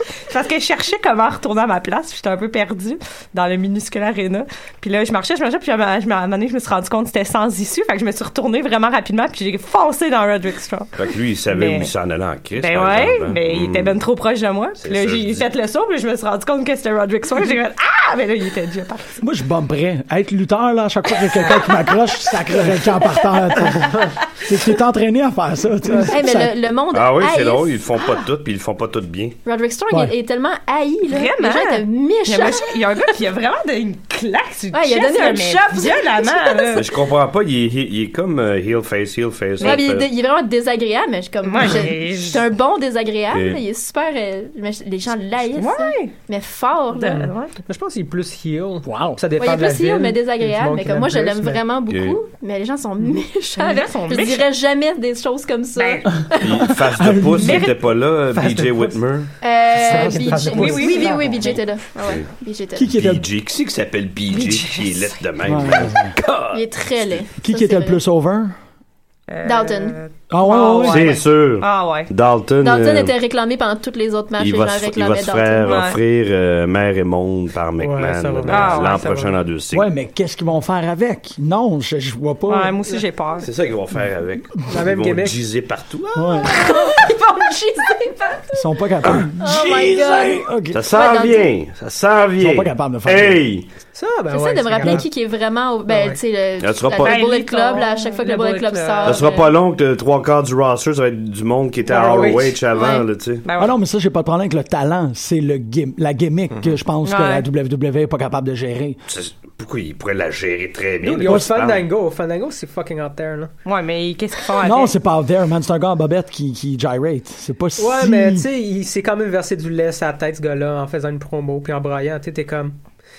Parce que je cherchais comment retourner à ma place, puis j'étais un peu perdue dans le minuscule arena. Puis là, je marchais, je marchais, puis à un moment à un moment donné, je me suis rendu compte que c'était sans issue. Fait que je me suis retournée vraiment rapidement, puis j'ai foncé dans Roderick Strong. Fait que lui, il savait Mais- où il s'en allait en crise. Ben par ouais, exemple, hein. mais il était Mm. ben trop proche de moi. Puis là, ça, je j'ai dis. fait le saut, puis je me suis rendu compte que c'était Roderick Strong. J'ai fait Ah! Mais là, il était déjà parti. Moi, je bomberais. Être lutteur, là, à chaque fois qu'il y a quelqu'un qui m'accroche, je sacrerais le camp par terre. tu sais. C'est tu es entraîné à faire ça. tu sais. Eh, mais Ça- le, le monde. Ah oui, c'est haït drôle, ils le font pas tout, puis ils le font pas tout bien. Roderick Strong Ouais. il est, tellement haï, là. Les Vraiment? gens étaient Il y a, méchants. il y a un gars qui a vraiment donné une claque sur le Ouais, il a chest, donné là, un mais chop. Violemment, là. Mais je comprends pas, il est, il est comme euh, heel face, heel face. euh, Ouais, heel mais il, est, face. dé- il est vraiment désagréable, mais je suis comme. Moi, je- j'ai- C'est un bon désagréable, Et- là, il est super. euh, mais je- les gens l'haïssent, là, Ouais. mais fort, là. De- ouais. Mais je pense qu'il est plus heal. Wow. Ça Ouais, dépend il est de la plus ville. sûr, mais Il y a du désagréable. monde Mais qui comme moi, je plus, l'aime mais- vraiment beaucoup, mais les gens sont méchants. Les gens sont je méchants. dirais jamais des choses comme ça. Ben, Puis Face de pouce, il mérite- était pas là, euh, Face de BJ pouce. Whitmer. Euh, c'est BJ- pas- c'est pas- oui, oui, c'est oui, oui, pas- oui, BJ était là. Ah ouais, BJ était là. Qui, qui était, le- BJ, qui c'est qui s'appelle BJ qui est lettre de Ouais, même? ouais, là? ouais. Il est très laid. Qui, Ça, qui était c'est le vrai. plus over? euh, Dalton. Ah ouais, ouais, ouais. Ouais, ouais. C'est sûr. Ah ouais. Dalton, Dalton euh, était réclamé pendant tous les autres matchs. il Les va, gens se, il va réclamaient se Dalton. faire Ouais. offrir euh, Mère et Monde par McMahon Ouais, ça va. là, dans- Ah, ouais, l'an ça prochain va. dans deux cycles. Ouais, mais qu'est-ce qu'ils vont faire avec? Non, je, je vois pas. Ouais, moi aussi, j'ai peur. C'est ça qu'ils vont faire avec. La même Ils vont Québec. giser partout. Ah, Ouais, ils sont pas capables. Oh my god! Ok. Ça Ouais, s'en Dalton. vient! Ça s'en vient! pas capables de faire Hey! Ça, ben Ah J'essaie ouais, de me c'est rappeler grave. qui, qui est vraiment. au- Ben, Ouais. tu sais, le, Ça sera la- pas- le Bullet Ben, Club, Nico, là, à chaque fois que le le Bullet Bullet Club Club. sort. Ça sera euh, pas long que trois quarts du roster, ça va être du monde qui était à ROH. ROH avant, Ouais. là, tu sais. Ben ouais. Ah non, mais ça, j'ai pas de problème avec le talent. C'est le gim- la gimmick que je pense que Ouais. la WWE est pas capable de gérer. C'est- Pourquoi ils pourraient la gérer très bien? Ils ont le Fandango. Fandango, c'est fucking out there, là. Ouais, mais qu'est-ce qu'ils font avec? Non, c'est pas out there, man. C'est un gars en bobette qui, qui gyrate. C'est pas si... Ouais, mais tu sais, il s'est quand même versé du lait à la tête, ce gars-là, en faisant une promo, puis en braillant. Tu sais, t'es comme.